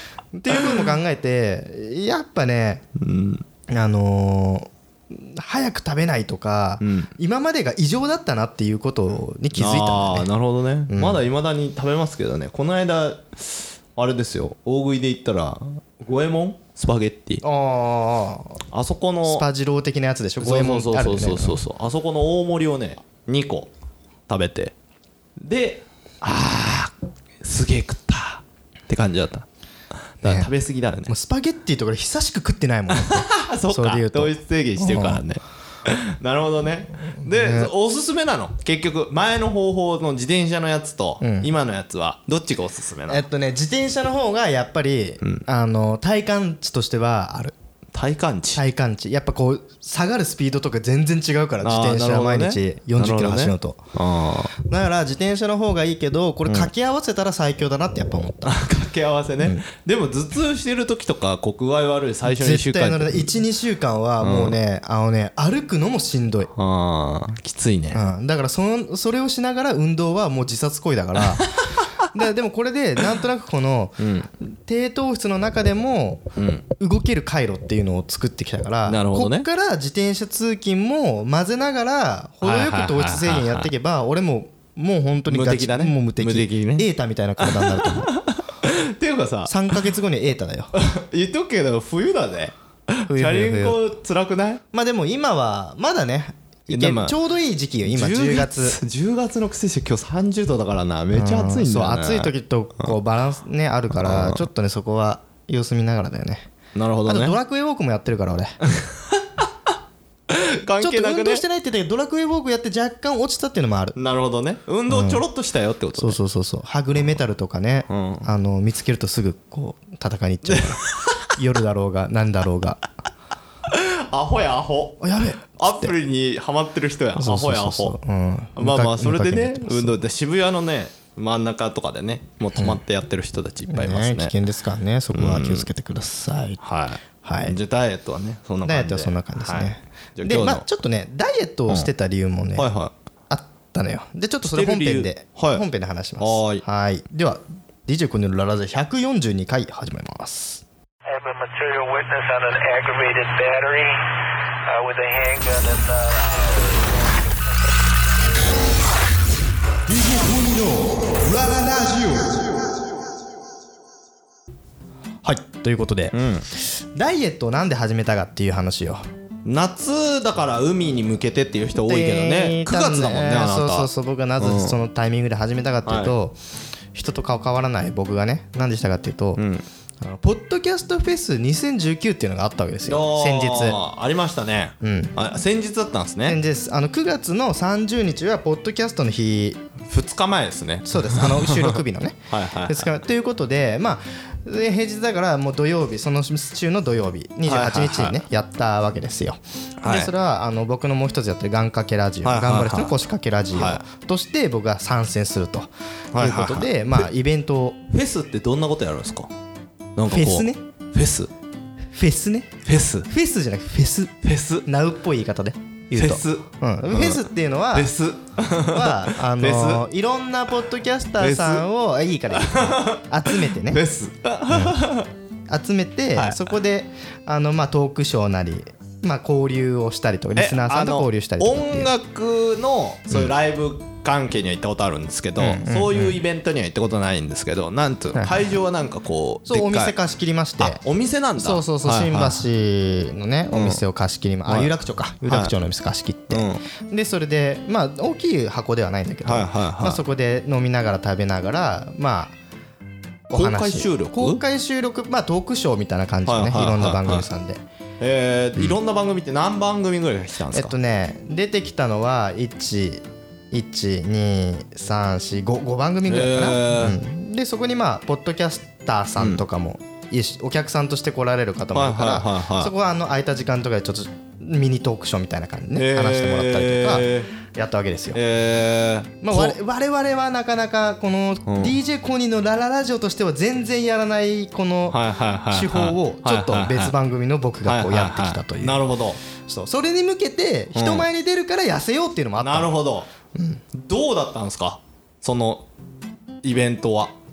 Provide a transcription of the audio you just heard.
んっていうのも考えてやっぱねあのー早く食べないとか、今までが異常だったなっていうことに気づいたんだねあーなるほどね、まだいまだに食べますけどねこの間ああれですよ大食いで言ったら五右衛門スパゲッティあああそこのスパジロー的なやつでしょ五そ右う衛門そうそうあるそようねそうそうそうあそこの大盛りをね2個食べてであーすげえ食ったって感じだっただからね食べ過ぎだよねもうスパゲッティとか久しく食ってない もんあそっそれかで言うと糖質制限してるからねなるほどねで、おすすめなの結局前の方法の自転車のやつとん今のやつはどっちがおすすめなえのっとね自転車の方がやっぱり、あの体感値としてはある体感値体感値やっぱこう下がるスピードとか全然違うからあ自ー転車毎日なる40ほどねキロ走るのとあーだから自転車の方がいいけどこれ掛け合わせたら最強だなってやっぱ思った掛け合わせね、でも頭痛してる時とかこう具合悪い最初の1週絶対間乗れない12週間はもうねあのね歩くのもしんどいあーきついねうん、だからそのそれをしながら運動はもう自殺行為だから ででもこれでなんとなくこの低糖質の中でも動ける回路っていうのを作ってきたからなるほどねこっから自転車通勤も混ぜながら程よく糖質制限やっていけば俺ももう本当にガチ無敵だねもう無敵無敵ねエータみたいな体になる と思うっていうかさ3ヶ月後にエータだよ言っとくけど冬だねチ冬ャ冬リンコ辛くないまあでも今はまだねいいやけでもちょうどいい時期よ今10月10月のくせして今日30度だからなめっちゃ暑いんだよ、ねそう暑い時とこうバランスねあるからちょっとねそこは様子見ながらだよねなるほあどとドねラクエウォークもやってるから俺関ちょっ係なとく運動ねしてないって言ったけどドラクエウォークやって若干落ちたっていうのもあるなるほどね運動ちょろっとしたよってこと、そうそうそうそうはぐれメタルとかねあの見つけるとすぐこう戦いに行っちゃうから 夜だろうが何だろうがアホやアホあやべえアプリにハマってる人やアそうそうホやそアうそうホうんまあまあ見かそれで見かねけてます運動で渋谷のね真ん中とかでねもう止まってやってる人たちいっぱいいますね,、ね危険ですからねそこは気をつけてくださいはい、はいじゃあダイエットはねそんな感ダイじでエットはそんな感じですはいねじゃあで今日の、まあちょっとねダイエットをしてた理由もねはいはいあったのよでちょっとそれ本して編る理で、由はい本編で話しますはーいでは DJ コネのララゼ142回始めます I have a material witness on an aggravated battery uh, with a handgun and. Uh はいということで、ダイエットをなんで始めたかっていう話を夏だから海に向けてっていう人多いけどね9月だもんねあなたそうそうそう僕がなぜそのタイミングで始めたかっていうと、人と顔変わらない僕がね何でしたかっていうと、あのポッドキャストフェス2019っていうのがあったわけですよあ先ー日ありましたね、あ先日だったんです先ね日あの9月の30日はポッドキャストの日2日前ですねそうですあ の収録日のねはいはいはいですからということでまあで平日だからもう土曜日その週の土曜日28日にね、はいはいはやったわけですよ、はいでそれはあの僕のもう一つやってる願掛けラジオ、はいはいはい頑張る人の腰掛けラジはオとして僕が参戦するとはいいうはこいとで、まあイベントをフェスってどんなことやるんですかなんかこフうェスねフェスフフェスねェスフフェスじゃなくフェスェスフナウっぽい言い方で言うェとスフうん、フェスっていうのは、ェスはあのいろんなポッドキャスターさんをあいいからいいから集めてねフェス集めて、はいそこであの、まあ、トークショーなり、まあ、交流をしたりとかリえスナーさんと交流したりとかってい音う楽のそういうライブ関係には行ったことあるんですけど、そういうイベントには行ったことないんですけどなんつうはのいは会場はなんかこうそうおでっ店い貸し切りましてあお店なんだそうそうそう、はいはい新橋のねお店を貸し切りま、あ有楽町か有楽町のお店貸し切って、でそれでまあ大きい箱ではないんだけど、はいはいはいまあ、そこで飲みながら食べながらまあお話公開収録公開収録まあトークショーみたいな感じでね、はいいはいはいろんな番組さんで、えーいろんな番組って何番組ぐらい来たんでえすっか、とね出てきたのは1123455番組ぐらいかな、へーうんでそこにまあポッドキャスターさんとかもいるし、お客さんとして来られる方もいるから、はいはいはいはいそこはあの空いた時間とかでちょっとミニトークショーみたいな感じでね、へー話してもらったりとかやったわけですよ。えーまあ、こ我我々はなかなかこの DJ コニーの「ラララジオ」としては全然やらないこのはいはいはいはい手法をちょっと別番組の僕がこうやってきたというなるほどそうそれに向けて人前に出るから痩せようっていうのもあったの、なるほど、どうだったんですかそのイベントは、